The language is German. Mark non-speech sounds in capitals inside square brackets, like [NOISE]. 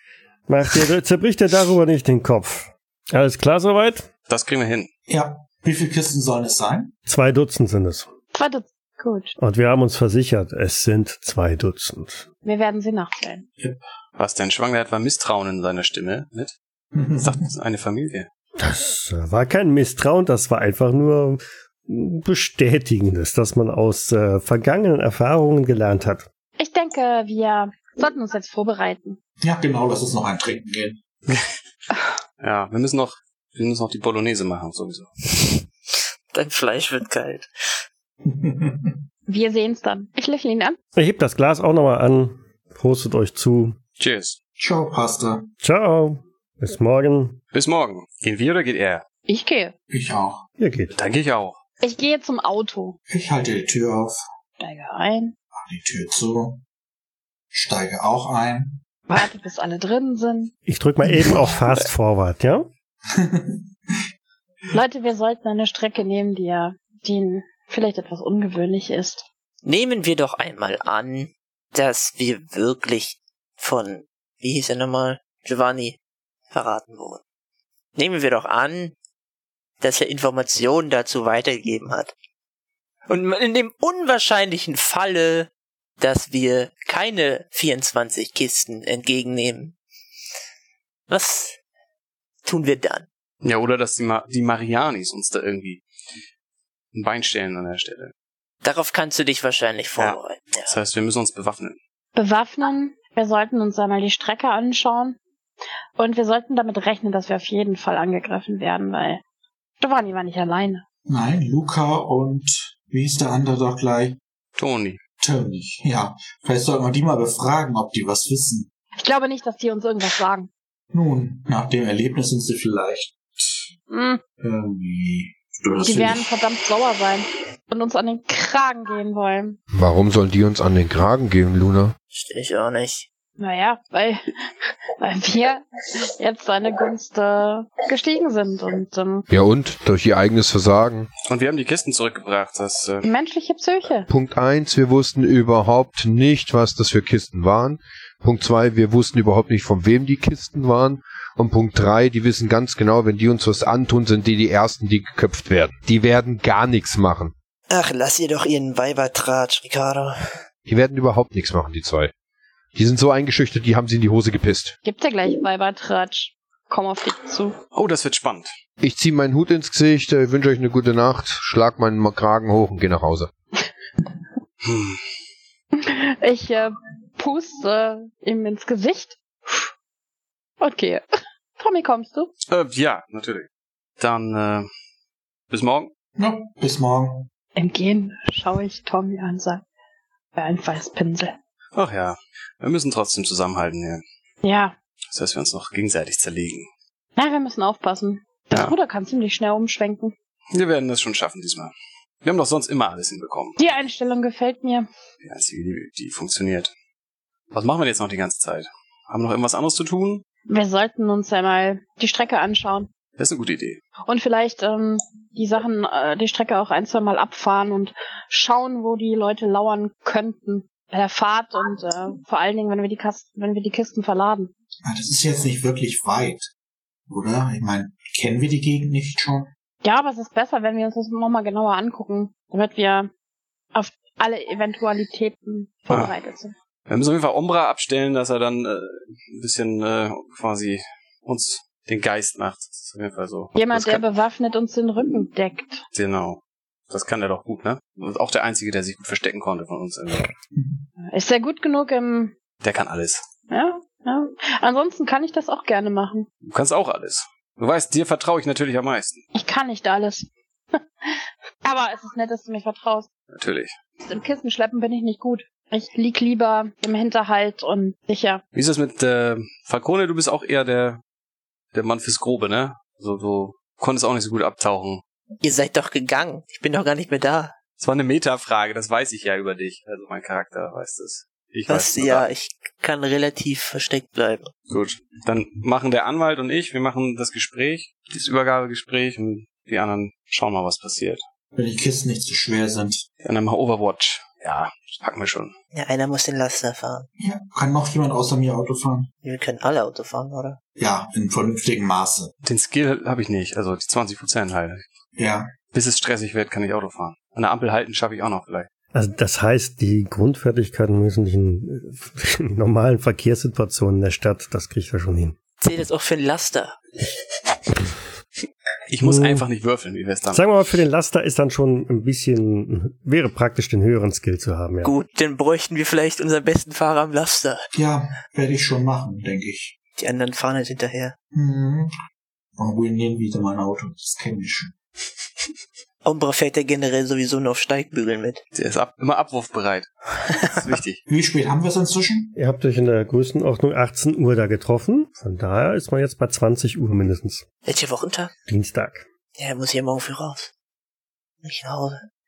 Mach dir, zerbricht dir darüber nicht den Kopf. Alles klar soweit? Das kriegen wir hin. Ja. Wie viele Kisten sollen [LAUGHS] es sein? Zwei Dutzend sind es. Warte, gut. Und wir haben uns versichert, es sind zwei Dutzend. Wir werden sie nachstellen. Was denn? Schwang, der hat war Misstrauen in seiner Stimme mit. Sagt das ist eine Familie. Das war kein Misstrauen, das war einfach nur Bestätigendes, dass man aus äh, vergangenen Erfahrungen gelernt hat. Ich denke, wir sollten uns jetzt vorbereiten. Ja, genau, lass uns noch ein Trinken gehen. Ja, wir müssen noch, wir müssen noch die Bolognese machen, sowieso. [LAUGHS] Dein Fleisch wird kalt. Wir sehen es dann. Ich lächle ihn an. Ich heb das Glas auch nochmal an, prostet euch zu. Cheers. Ciao, Pasta. Ciao, bis morgen. Bis morgen. Gehen wir oder geht er? Ich gehe. Ich auch. Ihr geht. Dann gehe ich auch. Ich gehe zum Auto. Ich halte die Tür auf, Steige ein. mache die Tür zu, steige auch ein. [LAUGHS] Warte, bis alle drin sind. Ich drück mal eben auch fast forward, ja? Leute, wir sollten eine Strecke nehmen, die ja, die vielleicht etwas ungewöhnlich ist. Nehmen wir doch einmal an, dass wir wirklich von, wie hieß er nochmal, Giovanni verraten wurden. Nehmen wir doch an, dass er Informationen dazu weitergegeben hat. Und in dem unwahrscheinlichen Falle, dass wir keine 24 Kisten entgegennehmen, was tun wir dann? Ja, oder dass die, Ma die Marianis uns da irgendwie ein Bein stellen an der Stelle. Darauf kannst du dich wahrscheinlich Ja. vorbereiten. Ja. Das heißt, wir müssen uns bewaffnen. Bewaffnen. Wir sollten uns einmal die Strecke anschauen. Und wir sollten damit rechnen, dass wir auf jeden Fall angegriffen werden, weil Giovanni war nicht alleine. Nein, Luca und wie hieß der andere doch gleich? Toni. Tony. Ja, vielleicht sollten wir die mal befragen, ob die was wissen. Ich glaube nicht, dass die uns irgendwas sagen. Nun, nach dem Erlebnis sind sie vielleicht Hm, irgendwie. die werden verdammt sauer sein und uns an den Kragen gehen wollen. Warum sollen die uns an den Kragen gehen, Luna? Verstehe ich auch nicht. Naja, weil, [LAUGHS] weil wir jetzt seine Gunst äh, gestiegen sind und ähm, Ja und? Durch ihr eigenes Versagen. Und wir haben die Kisten zurückgebracht. Das, äh, die menschliche Psyche. Punkt eins: wir wussten überhaupt nicht, was das für Kisten waren. Punkt zwei: wir wussten überhaupt nicht, von wem die Kisten waren. Und Punkt drei: die wissen ganz genau, wenn die uns was antun, sind die die Ersten, die geköpft werden. Die werden gar nichts machen. Ach, lass ihr doch ihren Weibertratsch, Ricardo. Die werden überhaupt nichts machen, die zwei. Die sind so eingeschüchtert, die haben sie in die Hose gepisst. Gibt's ja gleich Weibertratsch. Komm auf dich zu. oh, das wird spannend. Ich zieh meinen Hut ins Gesicht, äh, wünsche euch eine gute Nacht, schlag meinen Kragen hoch und geh nach Hause. Hm. Ich äh, puste äh, ihm ins Gesicht und gehe. [LAUGHS] Tommy, kommst du? Äh, ja, natürlich. Dann, äh, bis morgen. Ja, bis morgen. Im Gehen schaue ich Tommy an, sag, wer ein Weißpinsel. Ach ja. Wir müssen trotzdem zusammenhalten hier. Ja, Das heißt, wir uns noch gegenseitig zerlegen. na, wir müssen aufpassen. Das Ja. Ruder kann ziemlich schnell umschwenken. Wir werden das schon schaffen diesmal. Wir haben doch sonst immer alles hinbekommen. Die Einstellung gefällt mir. Die einzige, die, die funktioniert. Was machen wir jetzt noch die ganze Zeit? Haben wir noch irgendwas anderes zu tun? Wir sollten uns einmal die Strecke anschauen Das ist eine gute Idee. und vielleicht ähm, die Sachen, äh, die Strecke auch ein, zwei Mal abfahren und schauen, wo die Leute lauern könnten bei der Fahrt und äh, vor allen Dingen, wenn wir die Kisten, wenn wir die Kisten verladen. Ja, Ah, das ist jetzt nicht wirklich weit, oder? Ich meine, kennen wir die Gegend nicht schon? Ja, aber es ist besser, wenn wir uns das nochmal genauer angucken, damit wir auf alle Eventualitäten Ah, vorbereitet sind. Wir müssen auf jeden Fall Umbra abstellen, dass er dann äh, ein bisschen äh, quasi uns den Geist macht. Das ist auf jeden Fall so. Jemand, das der kann, bewaffnet uns den Rücken deckt. Genau. Das kann er doch gut, ne? Und auch der Einzige, der sich gut verstecken konnte von uns. Also, Ist er gut genug im... Der kann alles. Ja, ja. Ansonsten kann ich das auch gerne machen. Du kannst auch alles. Du weißt, dir vertraue ich natürlich am meisten. Ich kann nicht alles. [LAUGHS] Aber es ist nett, dass du mich vertraust. Natürlich. Im Kissen schleppen bin ich nicht gut. Ich lieg lieber im Hinterhalt und sicher. Wie ist das mit äh, Falcone? Du bist auch eher der, der Mann fürs Grobe, ne? So, du konntest auch nicht so gut abtauchen. Ihr seid doch gegangen. Ich bin doch gar nicht mehr da. Das war eine Metafrage, das weiß ich ja über dich. Also mein Charakter weiß das. Ich Was? weiß nur Ja, ich kann relativ versteckt bleiben. Gut. Dann machen der Anwalt und ich, wir machen das Gespräch, das Übergabegespräch und die anderen schauen mal, was passiert. Wenn die Kisten nicht zu schwer sind. Die anderen machen Overwatch. Ja, das packen wir schon. Ja, einer muss den Laster fahren. Ja, kann noch jemand außer mir Auto fahren? Wir können alle Auto fahren, oder? Ja, in vernünftigem Maße. Den Skill habe ich nicht, also die 20% halt. Ja. Bis es stressig wird, kann ich Auto fahren. An der Ampel halten schaffe ich auch noch vielleicht. Also das heißt, die Grundfertigkeiten müssen nicht in, [LAUGHS] in normalen Verkehrssituationen der Stadt, das kriegt er schon hin. Zählt das auch für den Laster? Ich muss Hm. einfach nicht würfeln, wie wir es dann. Sagen wir mal, für den Laster ist dann schon ein bisschen, wäre praktisch den höheren Skill zu haben, ja. Gut, dann bräuchten wir vielleicht unseren besten Fahrer am Laster. Ja, werde ich schon machen, denke ich. Die anderen fahren halt hinterher. Mhm. Und ruinieren wieder mein Auto. Das kenne ich schon. Umbra fährt ja generell sowieso nur auf Steigbügeln mit. Der ist ab, immer abwurfbereit. Das ist [LAUGHS] wichtig. Wie spät haben wir es inzwischen? Ihr habt euch in der Größenordnung 18 Uhr da getroffen. Von daher ist man jetzt bei 20 Uhr mindestens. Welcher Wochentag? Dienstag. Ja, muss ich ja morgen früh raus. Nicht nach Hause.